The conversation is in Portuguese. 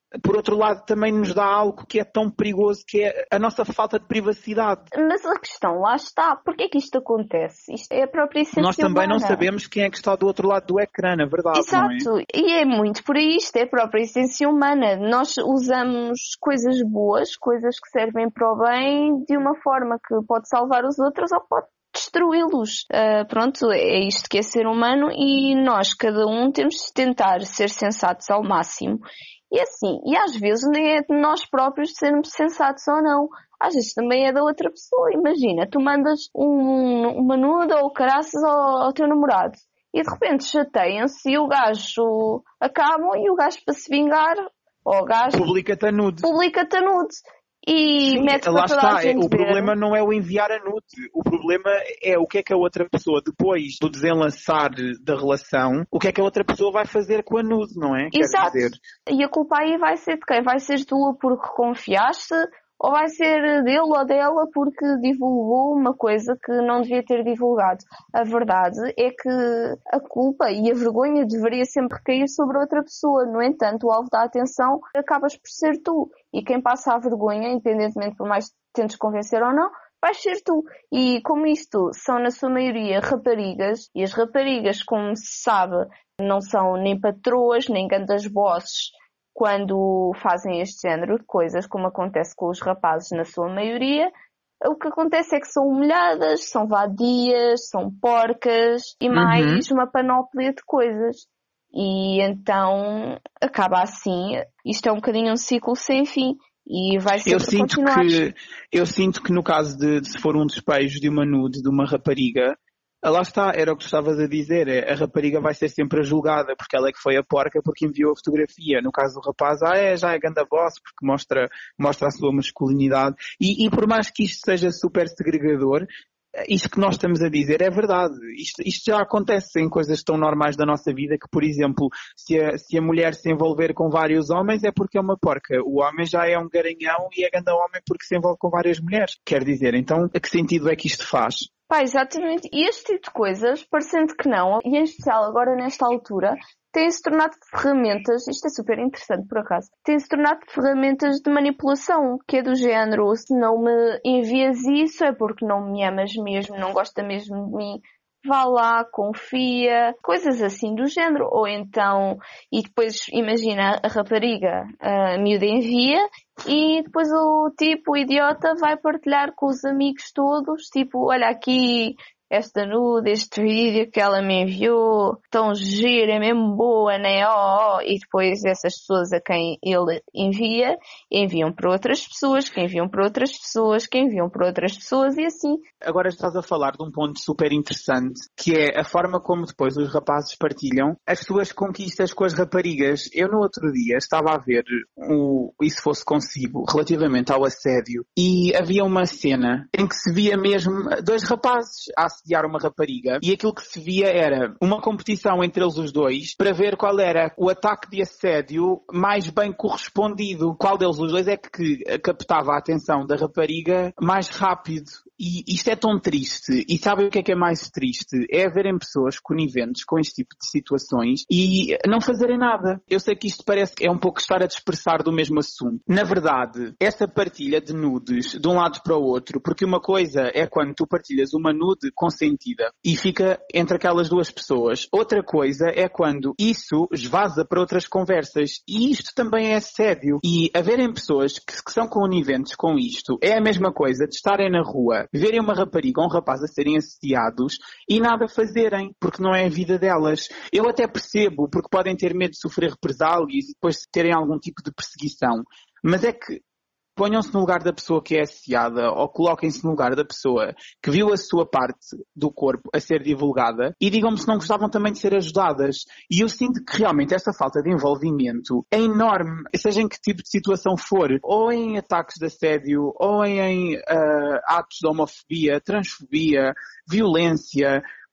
por outro lado, também nos dá algo que é tão perigoso, que é a nossa falta de privacidade. Mas a questão, lá está, porquê é que isto acontece? Isto é a própria essência Nós também humana. não sabemos quem é que está do outro lado do ecrã, na verdade, Exato, não é? e é muito por aí, isto é a própria essência humana. Nós usamos coisas boas, coisas que servem para o bem, de uma forma que pode salvar os outros ou pode destruí-los. Uh, pronto, é isto que é ser humano e nós, cada um, temos de tentar ser sensatos ao máximo e assim, e às vezes nem é de nós próprios sermos sensatos ou não. Às vezes também é da outra pessoa. Imagina, tu mandas um, uma nuda ou caraças ao, ao teu namorado e de repente chateiam-se e o gajo acabam e o gajo para se vingar, ou o gajo Publica-te a nude. publica-te a nude e Sim, mete lá está. o ver. problema não é o enviar a nude. O problema é o que é que a outra pessoa, depois do desenlaçar da relação, o que é que a outra pessoa vai fazer com a nude, não é? Exato. E a culpa aí vai ser de quem? Vai ser tua porque confiaste ou vai ser dele ou dela porque divulgou uma coisa que não devia ter divulgado. A verdade é que a culpa e a vergonha deveria sempre recair sobre outra pessoa. No entanto, o alvo da atenção acabas por ser tu. E quem passa a vergonha, independentemente por mais que tentes convencer ou não, vais ser tu. E como isto são na sua maioria raparigas, e as raparigas, como se sabe, não são nem patroas, nem grandes bosses quando fazem este género de coisas, como acontece com os rapazes na sua maioria, o que acontece é que são humilhadas, são vadias, são porcas e mais uma panóplia de coisas. E então acaba assim, isto é um bocadinho um ciclo sem fim e vai eu sempre sinto continuar. que eu sinto que no caso de, de se for um despejo de uma nude de uma rapariga, lá está, era o que tu estavas a dizer, é, a rapariga vai ser sempre a julgada, porque ela é que foi a porca porque enviou a fotografia. No caso do rapaz, ah é, já é ganda boss, porque mostra, mostra a sua masculinidade. E, e por mais que isto seja super segregador, isto que nós estamos a dizer é verdade. Isto, isto, já acontece em coisas tão normais da nossa vida que, por exemplo, se a, se a mulher se envolver com vários homens é porque é uma porca. O homem já é um garanhão e é grande homem porque se envolve com várias mulheres. Quer dizer, então, a que sentido é que isto faz? Pá, exatamente. E este tipo de coisas, parecendo que não, e em especial agora nesta altura, têm-se tornado ferramentas, isto é super interessante por acaso, têm-se tornado ferramentas de manipulação, que é do género, se não me envias isso é porque não me amas mesmo, não gosta mesmo de mim, vá lá, confia, coisas assim do género. Ou então, e depois imagina a rapariga, a miúda envia e depois o tipo, o idiota, vai partilhar com os amigos todos, tipo, olha aqui esta nude, este vídeo que ela me enviou, tão gira, é mesmo boa, né? Oh, oh. E depois essas pessoas a quem ele envia, enviam para outras pessoas, que enviam para outras pessoas, que enviam para outras pessoas e assim. Agora estás a falar de um ponto super interessante, que é a forma como depois os rapazes partilham as suas conquistas com as raparigas. Eu no outro dia estava a ver o se fosse consigo, relativamente ao assédio, e havia uma cena em que se via mesmo dois rapazes a assediar uma rapariga e aquilo que se via era uma competição entre eles os dois para ver qual era o ataque de assédio mais bem correspondido. Qual deles os dois é que captava a atenção da rapariga mais rápido. E isto é tão triste. E sabem o que é que é mais triste? É haverem pessoas coniventes com este tipo de situações e não fazerem nada. Eu sei que isto parece que é um pouco estar a dispersar do mesmo assunto. Na verdade, essa partilha de nudes de um lado para o outro, porque uma coisa é quando tu partilhas uma nude consentida e fica entre aquelas duas pessoas. Outra coisa é quando isso esvaza para outras conversas. E isto também é assédio. E haverem pessoas que, que são coniventes com isto é a mesma coisa de estarem na rua verem uma rapariga ou um rapaz a serem assediados e nada fazerem, porque não é a vida delas. Eu até percebo, porque podem ter medo de sofrer represálias e depois terem algum tipo de perseguição. Mas é que ponham-se no lugar da pessoa que é assediada ou coloquem-se no lugar da pessoa que viu a sua parte do corpo a ser divulgada e digam-me se não gostavam também de ser ajudadas. E eu sinto que realmente essa falta de envolvimento é enorme, seja em que tipo de situação for, ou em ataques de assédio, ou em uh, atos de homofobia, transfobia, violência,